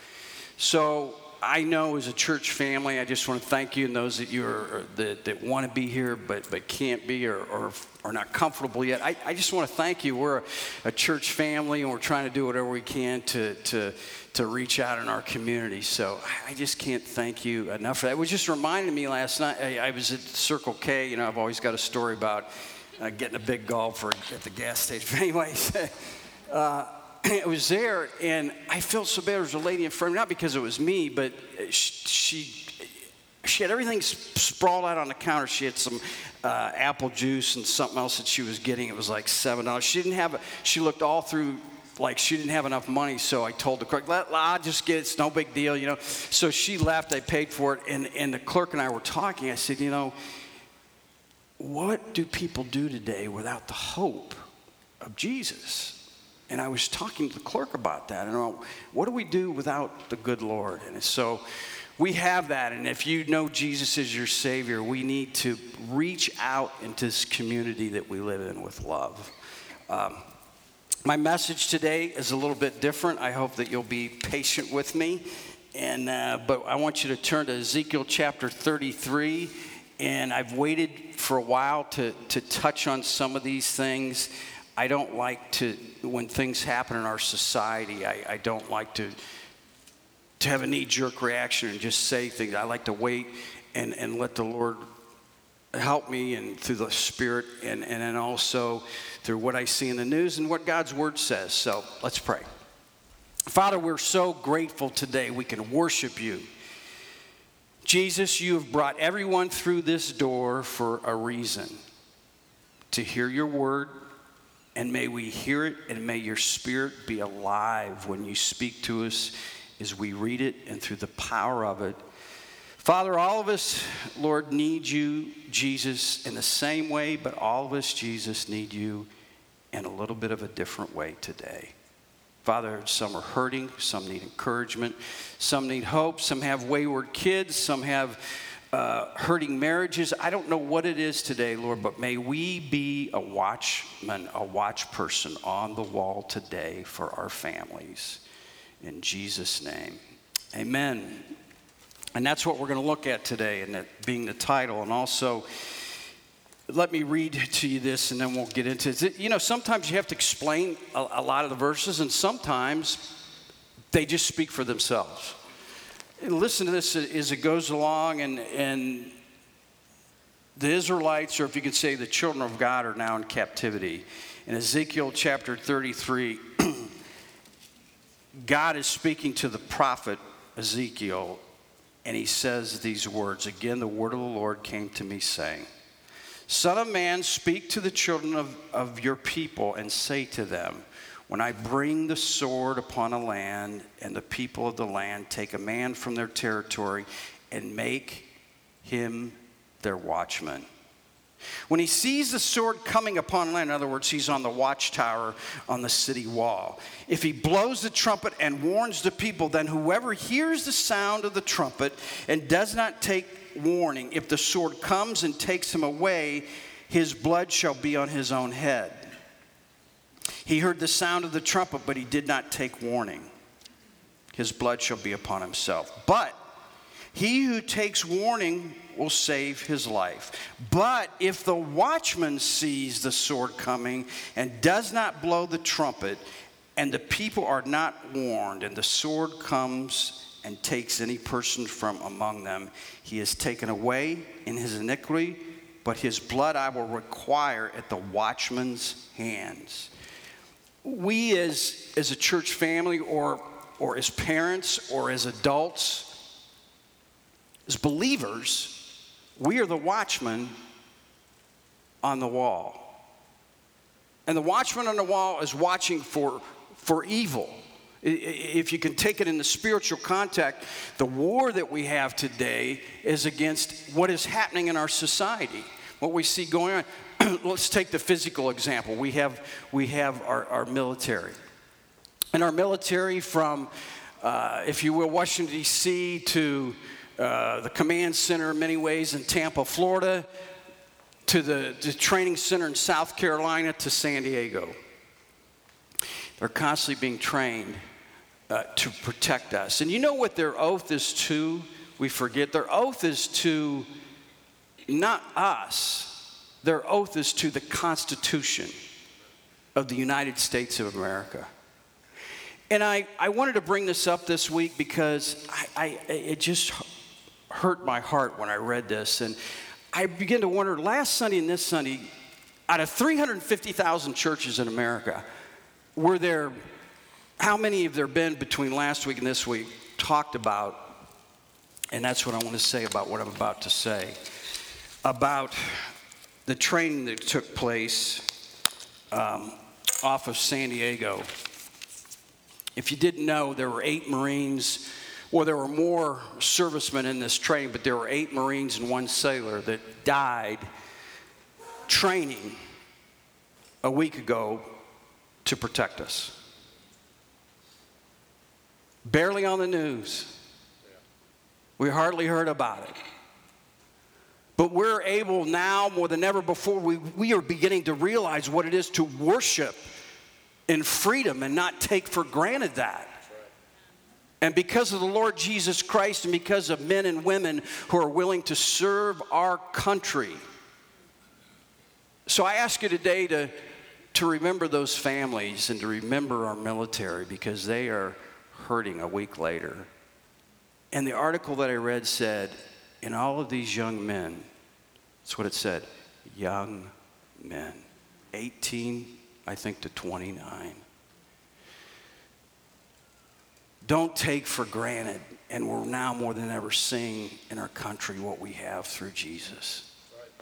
So I know as a church family, I just want to thank you and those that you are that, that want to be here but but can't be or, or are not comfortable yet. I, I just want to thank you. We're a, a, church family and we're trying to do whatever we can to to to reach out in our community. So I just can't thank you enough for that. It was just reminding me last night. I, I was at Circle K. You know, I've always got a story about uh, getting a big gulp for at the gas station. anyways. Uh, I was there, and I felt so bad. There was a lady in front of me, not because it was me, but she she had everything sprawled out on the counter. She had some uh, apple juice and something else that she was getting. It was like seven dollars. She didn't have. A, she looked all through like she didn't have enough money, so I told the clerk, Let, "I'll just get it. It's no big deal, you know." So she left. I paid for it, and and the clerk and I were talking. I said, "You know, what do people do today without the hope of Jesus?" And I was talking to the clerk about that. And what do we do without the good Lord? And so we have that. And if you know Jesus is your Savior, we need to reach out into this community that we live in with love. Um, my message today is a little bit different. I hope that you'll be patient with me. And, uh, but I want you to turn to Ezekiel chapter 33. And I've waited for a while to, to touch on some of these things. I don't like to, when things happen in our society, I, I don't like to, to have a knee jerk reaction and just say things. I like to wait and, and let the Lord help me and through the Spirit and, and then also through what I see in the news and what God's Word says. So let's pray. Father, we're so grateful today we can worship you. Jesus, you have brought everyone through this door for a reason to hear your word and may we hear it, and may your spirit be alive when you speak to us as we read it and through the power of it. Father, all of us, Lord, need you, Jesus, in the same way, but all of us, Jesus, need you in a little bit of a different way today. Father, some are hurting, some need encouragement, some need hope, some have wayward kids, some have uh, hurting marriages. I don't know what it is today, Lord, but may we be a watchman, a watch person on the wall today for our families. In Jesus' name, amen. And that's what we're going to look at today, and that being the title. And also, let me read to you this, and then we'll get into it. You know, sometimes you have to explain a, a lot of the verses, and sometimes they just speak for themselves listen to this as it goes along, and, and the Israelites, or if you could say the children of God, are now in captivity. In Ezekiel chapter 33, God is speaking to the prophet Ezekiel, and he says these words Again, the word of the Lord came to me, saying, Son of man, speak to the children of, of your people and say to them, when I bring the sword upon a land, and the people of the land take a man from their territory and make him their watchman. When he sees the sword coming upon land, in other words, he's on the watchtower on the city wall. If he blows the trumpet and warns the people, then whoever hears the sound of the trumpet and does not take warning, if the sword comes and takes him away, his blood shall be on his own head. He heard the sound of the trumpet, but he did not take warning. His blood shall be upon himself. But he who takes warning will save his life. But if the watchman sees the sword coming and does not blow the trumpet, and the people are not warned, and the sword comes and takes any person from among them, he is taken away in his iniquity, but his blood I will require at the watchman's hands we as, as a church family or, or as parents or as adults, as believers, we are the watchmen on the wall. And the watchman on the wall is watching for, for evil. If you can take it in the spiritual context, the war that we have today is against what is happening in our society, what we see going on. let's take the physical example. We have, we have our, our military. And our military, from, uh, if you will, Washington, D.C. to uh, the command center in many ways in Tampa, Florida, to the, the training center in South Carolina, to San Diego. They're constantly being trained uh, to protect us. And you know what their oath is to? We forget. Their oath is to not us, their oath is to the Constitution of the United States of America. And I, I wanted to bring this up this week because I, I, it just hurt my heart when I read this. And I began to wonder last Sunday and this Sunday, out of 350,000 churches in America, were there, how many have there been between last week and this week talked about? And that's what I want to say about what I'm about to say about the training that took place um, off of San Diego. If you didn't know, there were eight Marines, well, there were more servicemen in this training, but there were eight Marines and one sailor that died training a week ago to protect us. Barely on the news. We hardly heard about it. But we're able now more than ever before, we, we are beginning to realize what it is to worship in freedom and not take for granted that. And because of the Lord Jesus Christ and because of men and women who are willing to serve our country. So I ask you today to, to remember those families and to remember our military because they are hurting a week later. And the article that I read said in all of these young men, that's what it said, young men, 18, I think, to 29. Don't take for granted, and we're now more than ever seeing in our country what we have through Jesus.